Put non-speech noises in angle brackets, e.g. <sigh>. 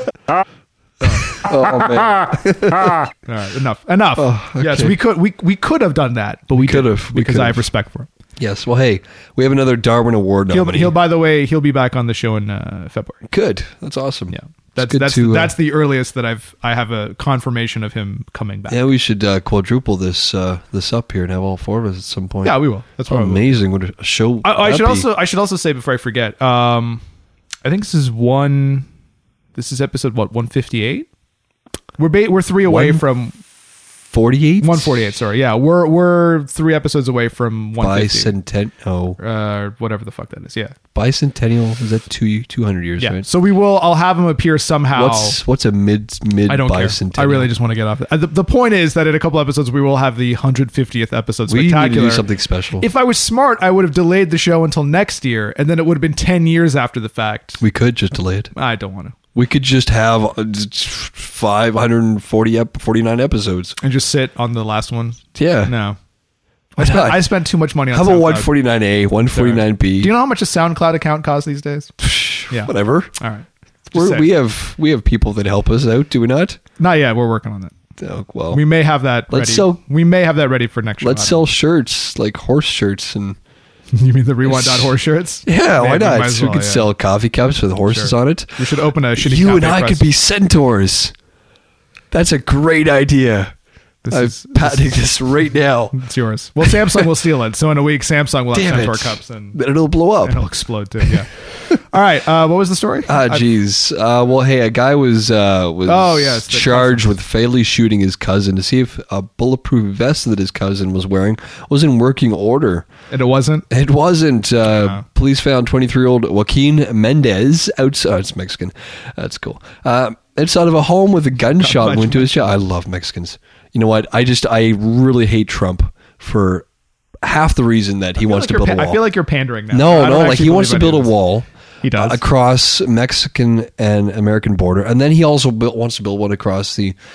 Oh man. All right, enough, enough. Yes, Oh, okay. we could we we could have done that, but we, could didn't have, we because could I have. have respect for him. Yes. Well, hey, we have another Darwin Award He'll, nominee. he'll by the way he'll be back on the show in uh, February. Good. That's awesome. Yeah, It's that's good that's to, uh, that's the earliest that I've I have a confirmation of him coming back. Yeah, we should uh, quadruple this uh, this up here and have all four of us at some point. Yeah, we will. That's How probably. amazing! What a show! I, I that'd should be. also I should also say before I forget. Um, I think this is one. This is episode what one fifty eight. We're ba- we're three away One- from 48? one forty eight. Sorry, yeah, we're we're three episodes away from one fifty. Bicentennial. Oh, Uh, whatever the fuck that is. Yeah, bicentennial. Is that two two hundred years? yeah. Right? So we will. I'll have him appear somehow. What's what's a mid mid I don't care. bicentennial? I really just want to get off. Uh, The, the, the point is that in a couple episodes we will have the 150th episode we spectacular. need to do something special. If I was smart, I would have delayed the show until next year, and then it would have been 10 years after the fact. we could just delay it. I don't want to. We could just have uh, five hundred and forty up forty nine episodes. And just sit on the last one. Yeah. No. I Why <laughs> spent, not? I spent too much money on Have a SoundCloud. one forty nine a one forty nine b. Do you know how much a SoundCloud account costs these <laughs> days? yeah. Whatever. All right. Just We're, saying. we have we have people that help us out. Do we not? Not yet. We're working on that. Oh, well, We may have that Let's ready. sell- we may have that ready for next year. let's sell shirts like horse shirts and <laughs> You mean the <laughs> rewind.horse shirts? yeah, Man, why we not? might as we well, could yeah. sell coffee cups with horses Sure. on it. We should open a shitty You and cafe I press. could be centaurs. That's a great idea. This I'm is- patenting this right now. <laughs> It's yours. Well, Samsung will steal it. So in a week, Samsung will have Damn sent it! to our cups and, <laughs> Then it'll blow and it'll up. explode too. <laughs> Yeah. All right. Uh, what was the story? Ah, I- jeez. Uh, well, hey, a guy was uh, was Oh, yeah, it's the charged cousins. with fatally shooting his cousin to see if a bulletproof vest that his cousin was wearing was in working order. and it wasn't. It wasn't. Uh, Police found 23 year old Joaquin Mendez outside. It's Mexican. That's cool. Uh, outside of a home with a gunshot much wound to his shot. I love Mexicans. You know what? I just, I really hate Trump for half the reason that I he feel wants like to you're build a pa- wall. I feel like you're pandering now. I no, don't no, like actually he wants to believe build a any of this. wall. He does. across Mexican and American border, and then he also built, wants to build one across the